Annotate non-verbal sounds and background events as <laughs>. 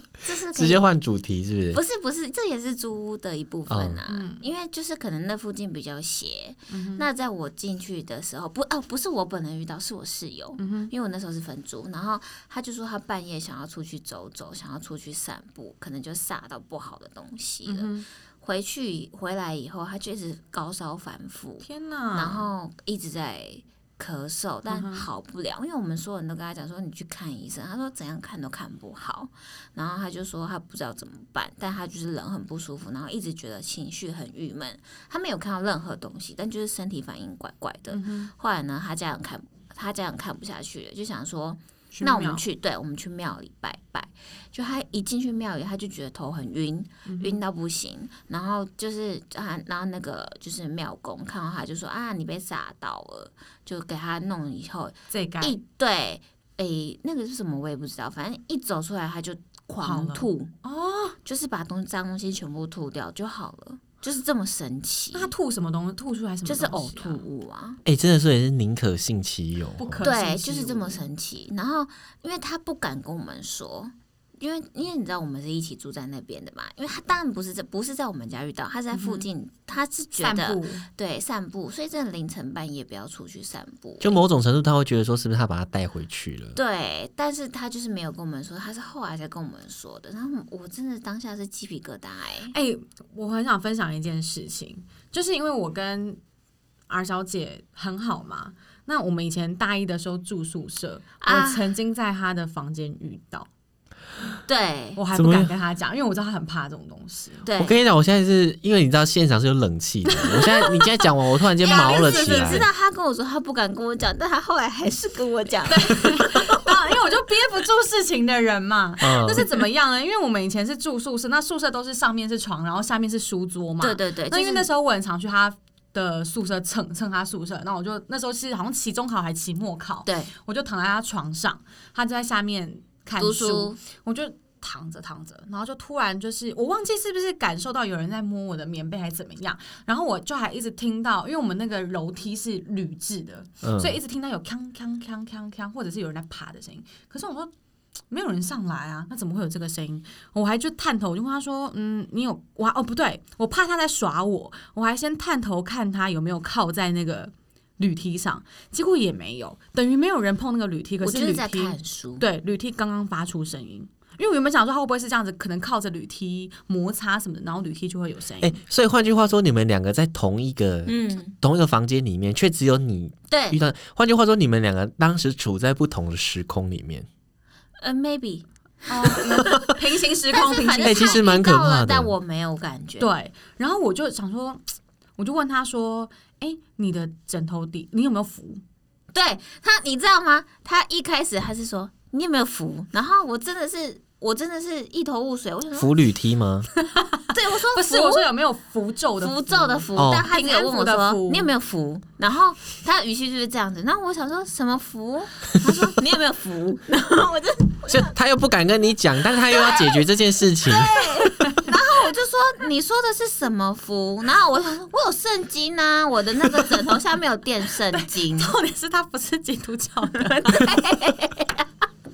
这是可直以接换主题是不是？不是不是，这也是租屋的一部分啊，嗯因为就是可能那附近比较邪。那在我进去的时候，不哦、不是我本人遇到，是我室友，嗯因为我那时候是分租，然后他就说他半夜想要出去走走，想要出去散步，可能就煞到不好的东西了。嗯哼回去回来以后，他就一直高烧反复，天哪！然后一直在咳嗽，但好不了。因为我们所有人都跟他讲说，你去看医生。他说怎样看都看不好，然后他就说他不知道怎么办，但他就是人很不舒服，然后一直觉得情绪很郁闷。他没有看到任何东西，但就是身体反应怪怪的。后来呢，他家人看他家人看不下去了，就想说去那我们庙去，对，我们去庙里拜拜。就他一进去庙里，他就觉得头很晕，嗯晕到不行。然后就是啊，然后那个就是庙公看到他就说啊，你被吓到了，就给他弄以后这一改一对，诶、那个是什么我也不知道，反正一走出来他就狂好了吐，哦，就是把东脏东西全部吐掉就好了，就是这么神奇那。他吐什么东西？吐出来什么就东是西啊？呕吐物啊，哎、真的是也是宁可信其有，不可对，信其就是这么无神奇。然后，因为他不敢跟我们说，因为因为你知道我们是一起住在那边的嘛，因为他当然不是在不是在我们家遇到，他是在附近，他是觉散得步。对散步，所以真的凌晨半夜不要出去散步。就某种程度他会觉得说是不是他把他带回去了？对，但是他就是没有跟我们说，他是后来才跟我们说的。然后我真的当下是鸡皮疙瘩哎、哎、我很想分享一件事情，就是因为我跟 R 小姐很好嘛。那我们以前大一的时候住宿舍，啊我曾经在她的房间遇到，对我还怎不么敢样跟她讲，因为我知道她很怕这种东西。 <laughs> 对，我跟你讲，我现在是因为你知道现场是有冷气 <laughs> 的，我现在你现在讲完，我突然间毛了你起知你知道来。他跟我说他不敢跟我讲，但他后来还是跟我讲。啊，因为我就憋不住事情的人嘛。嗯 <laughs> 那，是怎么样呢？因为我们以前是住宿舍，那宿舍都是上面是床，然后下面是书桌嘛。对对对，那因为就那是时候我很常去他的宿舍蹭蹭他宿舍，那我就那时候是好像期中考还期末考，对我就躺在他床上，他就在下面看读书书，我就躺着躺着，然后就突然就是我忘记是不是感受到有人在摸我的棉被还是怎么样，然后我就还一直听到，因为我们那个楼梯是铝制的，嗯所以一直听到有锵锵锵锵锵，或者是有人在爬的声音。可是我说。没有人上来啊，那怎么会有这个声音？我还就探头，我就问他说：“嗯，你有我还哦不对，我怕他在耍我，我还先探头看他有没有靠在那个铝梯上，结果也没有，等于没有人碰那个铝梯。可我是就是铝在梯看书。对铝梯刚刚发出声音，因为我原本想说他会不会是这样子，可能靠着铝梯摩擦什么的，然后铝梯就会有声音。哎、所以换句话说，你们两个在同一个、嗯，同一个房间里面，却只有你对遇，到。换句话说，你们两个当时处在不同的时空里面。呃，maybe，哦，平行时但空，是平反行正哎其他实蛮遇可到了怕的但我没有感觉。对，然后我就想说，我就问他说：“哎、你的枕头底你有没有扶对他，你知道吗？他一开始他是说你有没有扶，然后我真的是，我真的是一头雾水。我想说，腐女梯吗？对我说？”不是，扶我说有没有符咒的符咒的符，哦但他只有问平安符我的说符。你有没有符，然后他的语气就是这样子。然后我想说什么符？<laughs> 他说你有没有符？然后我就就他又不敢跟你讲，但是他又要解决这件事情。我就说你说的是什么符？然后我想说我有圣经啊，我的那个枕头下面有垫圣经 <laughs> 重点是他不是基督教的， <laughs>